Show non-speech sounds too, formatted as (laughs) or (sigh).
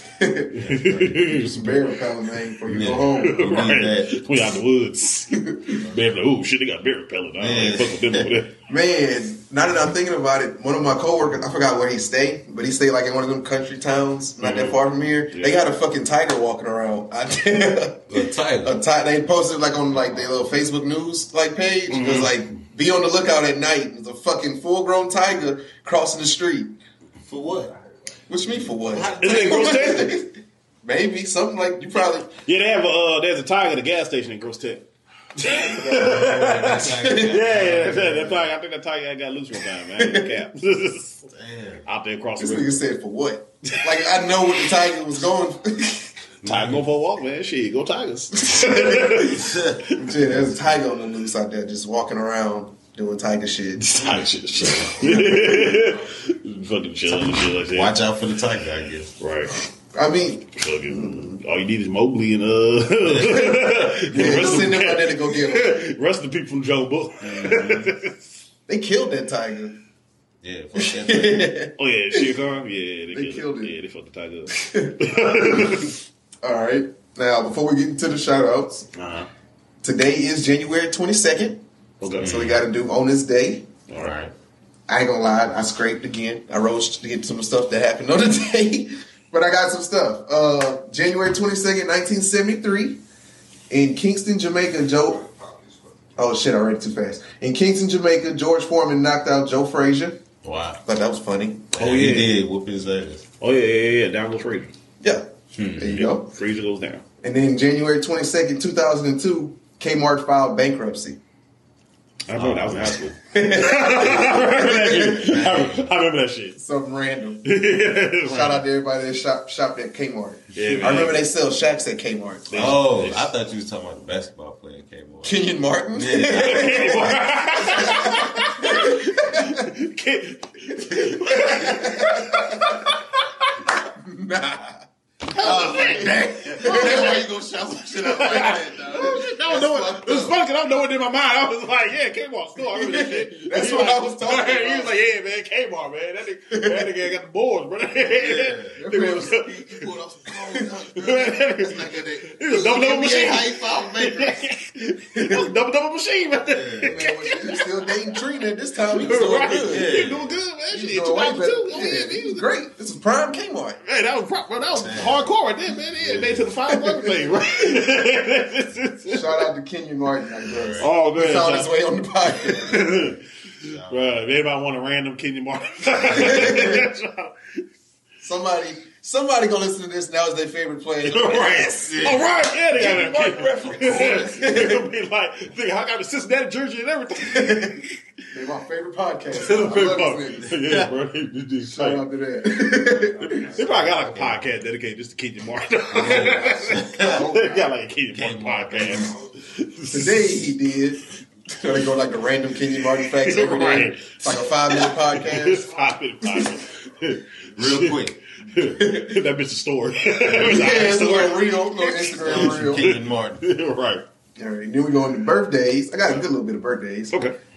Use some bear repellent, man, before you go home. We need right. that. We out the woods. Bear like, oh shit, they got bear repellent. I don't Man. fuck with them over there. Man, now that I'm thinking about it, one of my coworkers, I forgot where he stayed, but he stayed like in one of them country towns, not that mm-hmm. far from here. They got a fucking tiger walking around. (laughs) I- The tiger. a ti- they posted like on like their little Facebook news like page. It was mm-hmm. like, be on the lookout at night. There's a fucking full grown tiger crossing the street. For what? What you mean for what? Isn't it Grosse Tete? (laughs) Maybe something like you probably. Yeah, they have a, uh, there's a tiger at the gas station in Grosse Tete. (laughs) yeah. Yeah, yeah, that, that tiger, I think that tiger got loose one time, man. I ain't gonna cap. (laughs) Damn. Out there across the This river. nigga said for what? Like I know what the tiger was going. Tiger go for a walk, man. Shit, go Tigers. (laughs) Shit, there's a tiger on the loose out there just walking around doing tiger shit. (laughs) Tiger shit, shit. (laughs) Fucking chilling and shit like that. Watch out for the tiger, I guess. Right. I mean, Fucking, all you need is Mowgli and uh, yeah, the rest, send them out there to go get him. rest of the people from Jungle Book. They killed that tiger. Yeah, fuck that tiger. Oh yeah, Shere Khan. Yeah, they, They killed, killed it. it. Yeah, they fucked the tiger. Up. All right. Now, before we get into the shout outs, Uh-huh. today is January 22nd. Okay. So we got to do on this day. All right. I ain't gonna lie, I scraped again. I rose to get some stuff that happened on the (laughs) day, but I got some stuff. Uh, January 22nd, 1973, in Kingston, Jamaica, Joe. Oh shit, I read it too fast. In Kingston, Jamaica, George Foreman knocked out Joe Frazier. Wow. Thought that was funny. Oh, yeah. he yeah. did whoop his ass. Oh yeah, yeah, yeah. Down goes Frazier. Yeah. Hmm. There you go. Frazier goes down. And then January 22nd, 2002, Kmart filed bankruptcy. I remember that. Was in high school. (laughs) I, remember that shit. I, I remember that shit. Something random. Shout (laughs) Shout out to everybody that shop, shopped at Kmart. Yeah. I remember they sell shacks at Kmart. Oh, I thought you was talking about the basketball player came on. (laughs) Kenyon Martin. nah. That's why you gonna shout some shit out like that, dog. I don't know what, it was funny because I don't know it in my mind. I was like, yeah, Kmart store. I remember that shit. (laughs) That's He what like- I was talking He was like, yeah, man, Kmart, man. That nigga, that nigga got the boards, bro. (laughs) Nigga was- He pulled off some It (laughs) was a double double machine. It was a double double machine, man. Man, when he still dating Trina at this time. He was doing Right. good. He was doing good, man. He was doing way 2002. better. Oh, yeah, Yeah, he he was was great. This was prime Kmart. Man, that was proper. That was hardcore right there, man. Yeah, made to the five everything, right? (laughs) Shout out to Kenyon Martin, I guess. oh man, found his way on the (laughs) podcast. Bruh, if anybody want a random Kenyon Martin, (laughs) Somebody, somebody gonna listen to this. Now is their favorite player. right? All oh, right, yeah, they got Kenyon Martin a reference. It'll be like, think I got a Cincinnati jersey and everything. They're my favorite podcast. I love this nigga. yeah, bro. They, they, they, Shout out to that. (laughs) they probably got like a (laughs) podcast dedicated just to Kenyon Martin. (laughs) they got like a Kenyon Martin podcast. Today he did. So they go like a random Kenyon Martin facts every day. Right. It's like a five minute podcast. Five minute podcast. Real quick. that bitch a story. Yeah, it's a story. little real, little Instagram reel. Kenyon Martin. right. All right, then we go into birthdays. I got a good little bit of birthdays. Okay.